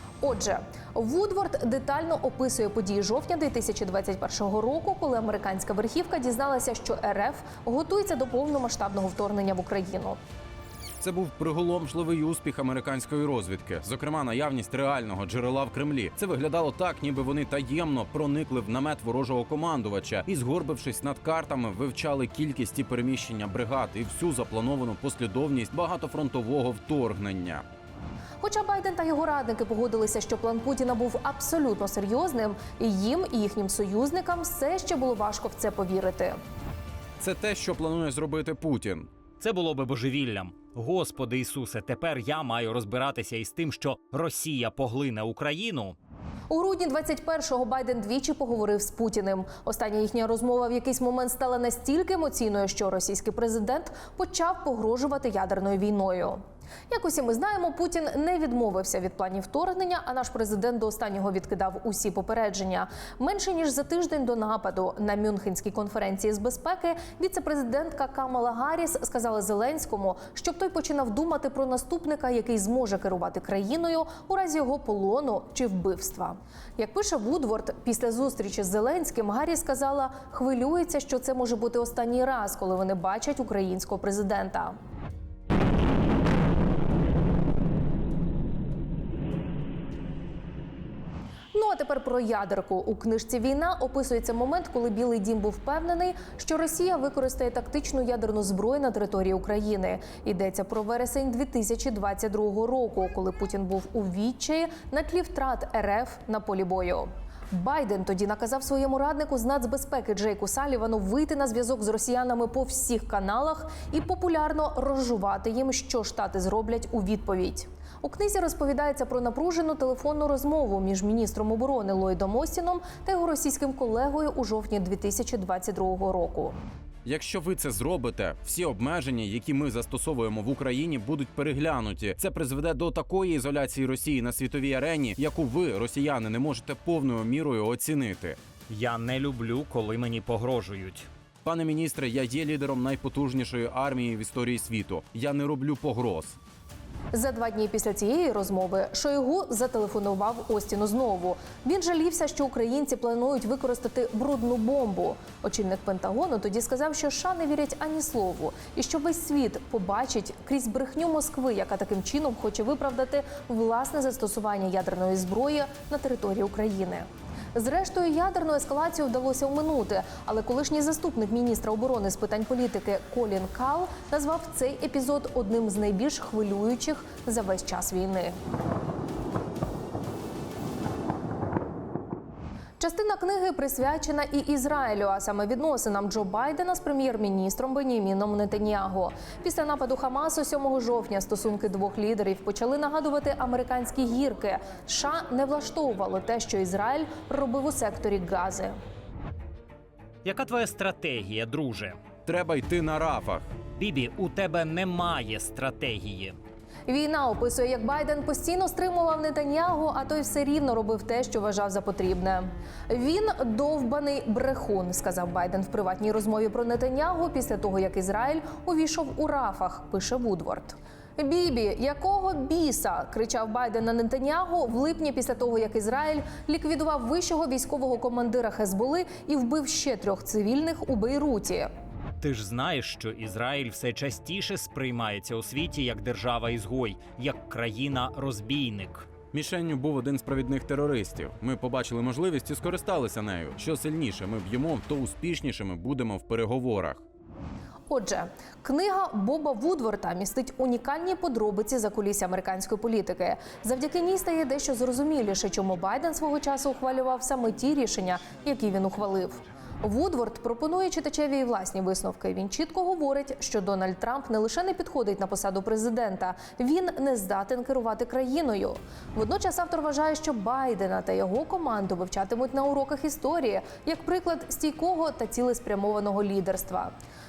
Отже, Вудворд детально описує події жовтня 2021 року, коли американська верхівка дізналася, що РФ готується до повномасштабного вторгнення в Україну. Це був приголомшливий успіх американської розвідки, зокрема наявність реального джерела в Кремлі. Це виглядало так, ніби вони таємно проникли в намет ворожого командувача і, згорбившись над картами, вивчали кількість і переміщення бригад і всю заплановану послідовність багатофронтового вторгнення. Хоча Байден та його радники погодилися, що план Путіна був абсолютно серйозним, і їм і їхнім союзникам все ще було важко в це повірити. Це те, що планує зробити Путін. Це було би божевіллям. Господи Ісусе, тепер я маю розбиратися із тим, що Росія поглине Україну. У грудні 21-го Байден двічі поговорив з Путіним. Остання їхня розмова в якийсь момент стала настільки емоційною, що російський президент почав погрожувати ядерною війною. Як усі ми знаємо, Путін не відмовився від планів вторгнення, а наш президент до останнього відкидав усі попередження. Менше ніж за тиждень до нападу на Мюнхенській конференції з безпеки віце-президентка Камала Гарріс сказала Зеленському, щоб той починав думати про наступника, який зможе керувати країною у разі його полону чи вбивства. Як пише Вудворд, після зустрічі з Зеленським Гарріс сказала, хвилюється, що це може бути останній раз, коли вони бачать українського президента. Тепер про ядерку у книжці Війна описується момент, коли Білий Дім був впевнений, що Росія використає тактичну ядерну зброю на території України. Йдеться про вересень 2022 року, коли Путін був у відчаї на тлі втрат РФ на полі бою. Байден тоді наказав своєму раднику з нацбезпеки Джейку Салівану вийти на зв'язок з росіянами по всіх каналах і популярно розжувати їм, що штати зроблять у відповідь. У книзі розповідається про напружену телефонну розмову між міністром оборони Ллойдом Остіном та його російським колегою у жовтні 2022 року. Якщо ви це зробите, всі обмеження, які ми застосовуємо в Україні, будуть переглянуті. Це призведе до такої ізоляції Росії на світовій арені, яку ви, росіяни, не можете повною мірою оцінити. Я не люблю, коли мені погрожують. Пане міністре, я є лідером найпотужнішої армії в історії світу. Я не роблю погроз. За два дні після цієї розмови Шойгу зателефонував Остіну знову. Він жалівся, що українці планують використати брудну бомбу. Очільник Пентагону тоді сказав, що США не вірять ані слову, і що весь світ побачить крізь брехню Москви, яка таким чином хоче виправдати власне застосування ядерної зброї на території України. Зрештою, ядерну ескалацію вдалося оминути, але колишній заступник міністра оборони з питань політики Колін Кал назвав цей епізод одним з найбільш хвилюючих за весь час війни. Частина книги присвячена і Ізраїлю, а саме відносинам Джо Байдена з прем'єр-міністром Беніміном Нетаньяго. Після нападу Хамасу 7 жовтня стосунки двох лідерів почали нагадувати американські гірки. США не влаштовувало те, що Ізраїль робив у секторі Гази. Яка твоя стратегія, друже? Треба йти на рафах. Бібі, у тебе немає стратегії. Війна описує, як Байден постійно стримував Нетаньягу, а той все рівно робив те, що вважав за потрібне. Він довбаний брехун, сказав Байден в приватній розмові про Нетаньягу після того, як Ізраїль увійшов у рафах. Пише Вудворд. Бібі, якого біса? кричав Байден на Нетаньягу в липні після того, як Ізраїль ліквідував вищого військового командира Хезболи і вбив ще трьох цивільних у Бейруті. Ти ж знаєш, що Ізраїль все частіше сприймається у світі як держава-ізгой, як країна-розбійник. Мішенню був один з провідних терористів. Ми побачили можливість і скористалися нею. Що сильніше ми б'ємо, то успішнішими будемо в переговорах. Отже, книга Боба Вудворта містить унікальні подробиці за кулісся американської політики. Завдяки ній стає дещо зрозуміліше, чому Байден свого часу ухвалював саме ті рішення, які він ухвалив. Вудворд пропонує читачеві власні висновки. Він чітко говорить, що Дональд Трамп не лише не підходить на посаду президента, він не здатен керувати країною. Водночас автор вважає, що Байдена та його команду вивчатимуть на уроках історії як приклад стійкого та цілеспрямованого лідерства.